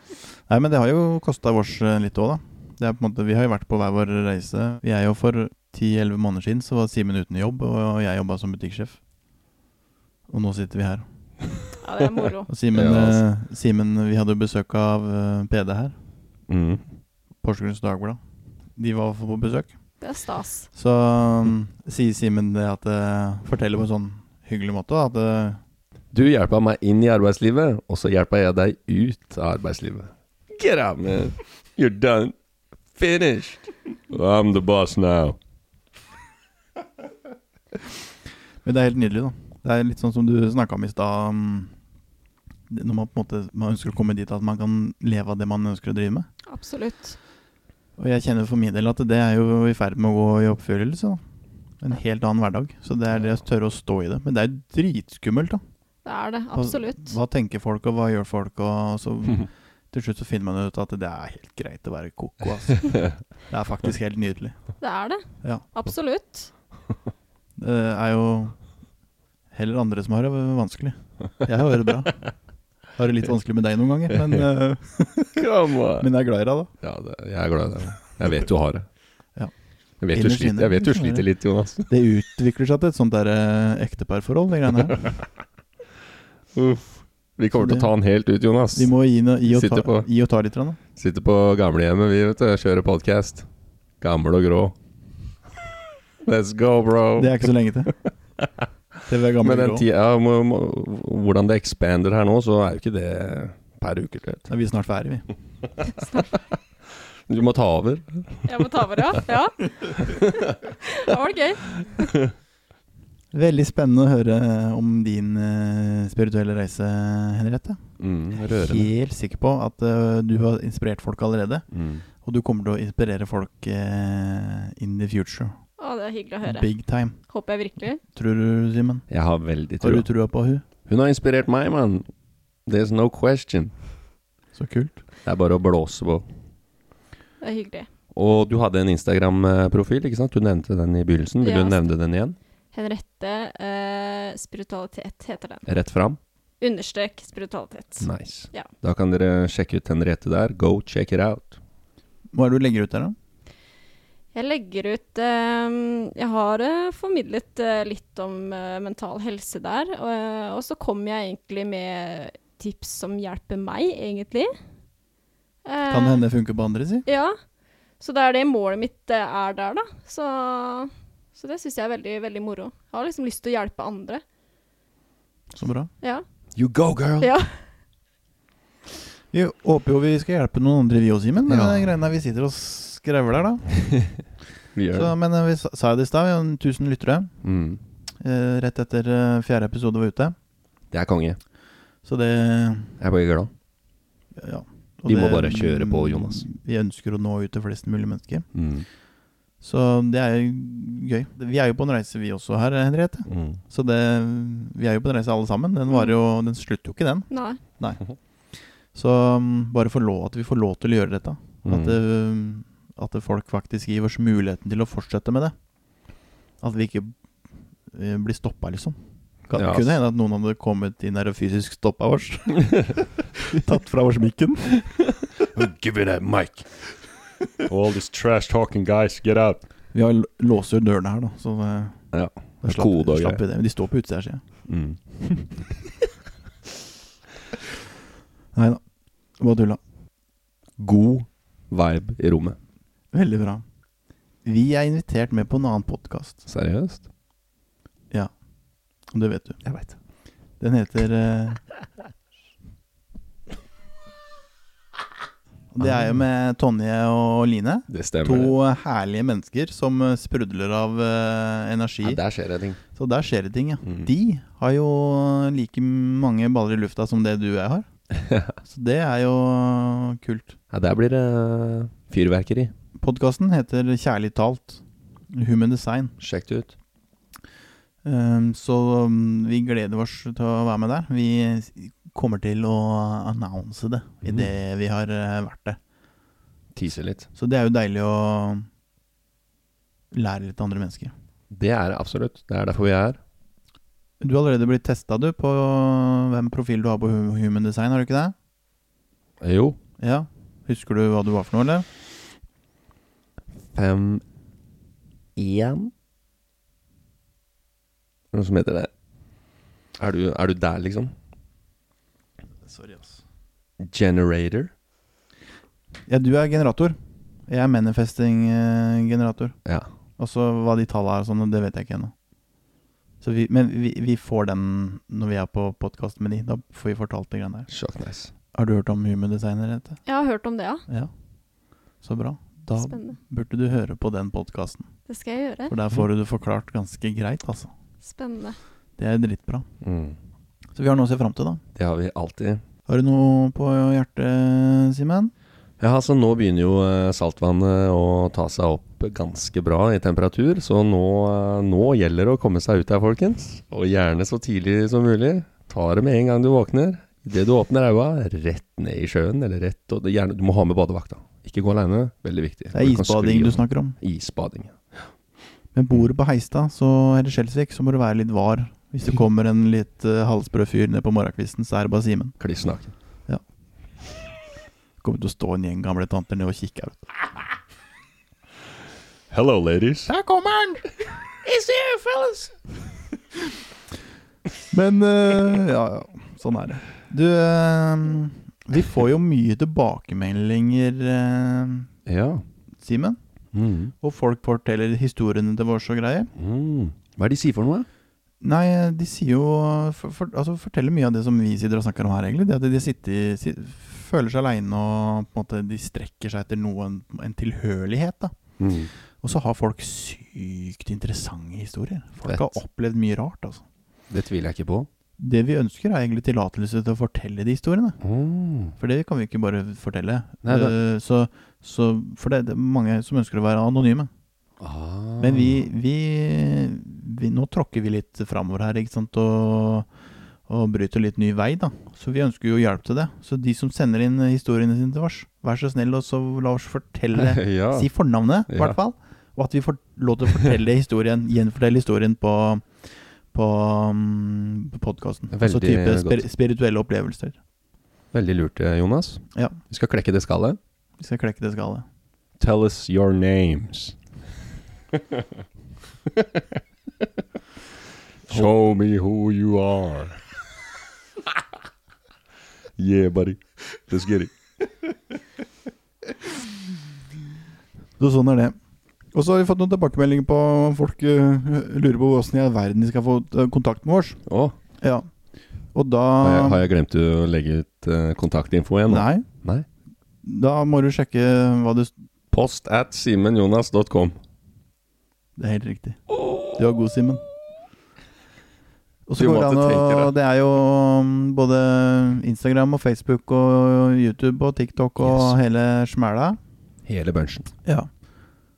Nei, men det har jo kosta oss eh, litt òg, da. Det er på en måte, vi har jo vært på hver vår reise. Vi er jo For 10-11 måneder siden så var Simen uten jobb, og jeg jobba som butikksjef. Og nå sitter vi her. Ja, det er moro. Og Simen, Ja, altså. eh, Simen vi hadde jo besøk av eh, PD her. Mm. Porsgrunns Dagblad. De var på besøk. Det er stas. Så um, sier Simen det at eh, Forteller på en sånn hyggelig måte da, at eh, Du hjelpa meg inn i arbeidslivet, og så hjelpa jeg deg ut av arbeidslivet. Get out, man. You're done. Finished. I'm the boss now. Men det er helt nydelig, da. Det er litt sånn som du snakka om i stad, um, når man på en måte man ønsker å komme dit at man kan leve av det man ønsker å drive med. Absolutt. Og jeg kjenner for min del at det er jo i ferd med å gå i oppfyllelse. Da. En helt annen hverdag. Så det er det å tørre å stå i det. Men det er jo dritskummelt, da. Det er det. Hva- Absolutt. Hva tenker folk, og hva gjør folk? Og så til slutt så finner man ut at det er helt greit å være koko, altså. Det er faktisk helt nydelig. Det er det. Ja. Absolutt. Det er jo heller andre som har det vanskelig. Jeg har det bra. Har det litt vanskelig med deg noen ganger, men, eh, Come on. men jeg er glad i deg, da. Ja, det, jeg er glad i deg. Jeg vet du har det. Ja. Jeg vet du Innerst sliter, inne. jeg vet du sliter litt, Jonas. Det utvikler seg til et sånt der eh, ekteparforhold, de greiene her. Uff. Vi kommer til å ta han helt ut, Jonas. Vi må gi, no- gi, og, ta, Sitter på. gi og ta litt, grann, da. Sitter på gamlehjemmet, vi, vet du. Kjører podkast. Gammel og grå. Let's go, bro. Det er ikke så lenge til. Det vil jeg Med gammel den grå. tida, ja, må, må, hvordan det expander her nå, så er jo ikke det per uke. du vet. Da er vi snart ferdig, vi. Du må ta over. Jeg må ta over, ja. ja. Det var det gøy. Veldig spennende å høre om din eh, spirituelle reise, Henriette. Mm, Jeg er rørende. helt sikker på at eh, du har inspirert folk allerede. Mm. Og du kommer til å inspirere folk eh, in the future. Å, det er hyggelig å høre. Big time. Håper jeg virkelig. Tror du, Simen? Jeg har veldig Har trua. du trua på hun? Hun har inspirert meg, mann. There's no question. Så kult. Det er bare å blåse på. Det er hyggelig. Og du hadde en Instagram-profil, ikke sant? Du nevnte den i begynnelsen. Vil Ja, du nevne den igjen? Henriette eh, Spiritualitet heter den. Rett fram? Understrek spiritualitet. Nice. Ja. Da kan dere sjekke ut Henriette der. Go check it out. Hva er det du legger ut der, da? Jeg legger ut eh, Jeg har eh, formidlet eh, litt om eh, mental helse der. Og, eh, og så kommer jeg egentlig med tips som hjelper meg, egentlig. Eh, Kan det hende det funker på andre, si? Ja. Så det er det målet mitt eh, er der, da. Så, så det syns jeg er veldig, veldig moro. Jeg har liksom lyst til å hjelpe andre. Så bra. Ja. You go, girl! ja. Vi håper jo vi skal hjelpe noen andre, vi òg, Simen. Men Ja. eh, greiene er vi sitter og skrevler, da. Vi gjør Så, det. men eh, vi sa- sa jo det i stad, vi har 1000 lyttere Mm. eh, rett etter eh, fjerde episode var ute. Det er konge. Så det Jeg blir glad. Ja. Og Vi må det- bare kjøre på, Jonas. Vi ønsker å nå ut til flest mulig mennesker. Mm. Så det er jo gøy. Vi er jo på en reise vi også her, Henriette. Mm. Så det, vi er jo på en reise alle sammen. Den, varer jo, den slutter jo ikke, den. Nei. Så um, bare for lov, at vi får lov til å gjøre dette. Mm. At, det, um, at det folk faktisk gir oss muligheten til å fortsette med det. At vi ikke eh, blir stoppa, liksom. Kan, Ja, ass. kunne hende at noen hadde kommet inn her og fysisk stoppa oss. Tatt fra oss mikken. Give me that mic. All this trash talking guys, get out. Vi har l- låser jo dørene her, da. Så eh, Ja. da slapp, Kode og slapp greier. vi det. Men de står på utsida, sier jeg. Mm. Nei da. Bare tulla. God vibe i rommet. Veldig bra. Vi er invitert med på en annen podkast. Seriøst? Det vet du. Jeg veit. Den heter eh, Og Det er jo med Tonje og Line. Det stemmer. To eh, herlige mennesker som eh, sprudler av eh, energi. Ja, der skjer det ting. Så der skjer det ting, ja. Mm. De har jo like mange baller i lufta som det du og jeg har. Så det er jo kult. Ja, der blir det eh, fyrverkeri. Podkasten heter Kjærlig talt. Human design. Sjekk det ut. Um, Så um, vi gleder oss til å være med der. Vi s- kommer til å annonse det Mm. idet vi har eh, vært der. Tise litt. Så det er jo deilig å lære litt av andre mennesker. Det er det absolutt. Det er derfor vi er her. Du har allerede blitt testa, du, på hvem profil du har på hu- Human Design, har du ikke det? Jo. Ja. Husker du hva du var for noe, eller? Fem Én Noe som heter det. Er du, er du der, liksom? Sorry, ass. Generator? Ja, du er generator. Jeg er eh, manifesting-generator. Ja. Og så hva de tallene er og sånn, det vet jeg ikke ennå. Så vi, men vi, vi får den når vi er på podkast med de. Da får vi fortalt de greiene der. Sjokk nice. Har du hørt om human designer, Henriette? Jeg har hørt om det, ja. Ja. Så bra. Da Spennende. burde du høre på den podkasten. Det skal jeg gjøre. For der får du det forklart ganske greit, altså. Spennende. Det er dritbra. Mm. Så vi har noe å se fram til, da. Det har vi alltid. Har du noe på hjertet, Simen? Ja, altså Nå begynner jo eh, saltvannet å ta seg opp ganske bra i temperatur, så nå, eh, nå gjelder det å komme seg ut der, folkens. Og gjerne så tidlig som mulig. Ta det med en gang du våkner. Idet du åpner øya, rett ned i sjøen, eller rett og gjerne, Du må ha med badevakt, da. Ikke gå aleine. Veldig viktig. Det er kan skli isbading du om. snakker om. Isbading. Men bor du på Heistad så, eller Skjelsvik, så må du være litt var. Hvis det kommer en litt uh, halvsprø fyr ned på morgenkvisten, så er det bare Simen. Kliss naken. Kommer til å stå en gjeng gamle tanter ned og kikke ut. Hello, ladies. Der kommer han! Men eh, ja, ja. Sånn er det. Du, eh, vi får jo mye tilbakemeldinger, eh, Ja. Simen. Mm. Og folk forteller historiene til vårs og greier. Mm. Hva er det de sier for noe? Nei, de sier jo for, for, altså, Forteller mye av det som vi sitter og snakker om her, egentlig. Det at de sitter, si- føler seg aleine og på en måte de strekker seg etter noen, en tilhørighet. da Mm. Og så har folk sykt interessante historier. Folk Fett. har opplevd mye rart, altså. Det tviler jeg ikke på. Det vi ønsker, er egentlig tillatelse til å fortelle de historiene. Mm. For det kan vi ikke bare fortelle. Nei, det- Eh, så, så, for det, det er mange som ønsker å være anonyme. Ah. Men vi, vi, vi Nå tråkker vi litt framover her, ikke sant, og, og bryter litt ny vei, da. Så vi ønsker jo hjelp til det. Så de som sender inn historiene sine til oss, vær så snill, og så la oss fortelle ja. Si fornavnet, i Ja. hvert fall. Og at vi får lov til å fortelle historien, gjenfortelle historien på, på, um, på podkasten. Altså Veldig type godt. spir spirituelle opplevelser. Veldig lurt, eh, Jonas. Ja. Vi skal klekke det skallet. Vi skal klekke det skallet. Tell us your names. Show me who you are. yeah, buddy. Let's get it. Så sånn er det. Og så har vi fått noen tilbakemeldinger på folk eh, lurer på åssen i all verden de skal få eh, kontakt med oss. Å, Ja. Og da har, jeg, har jeg glemt å legge ut eh, kontaktinfo igjen? nå? Nei. Nei. Da må du sjekke hva du Post at simenjonas.com. Det er helt riktig. Du var god, Simen. Og så Du går det an måtte tenke å det. Det er jo mm, både Instagram og Facebook og YouTube og TikTok og Yes. hele smæla. Hele bunchen. Ja.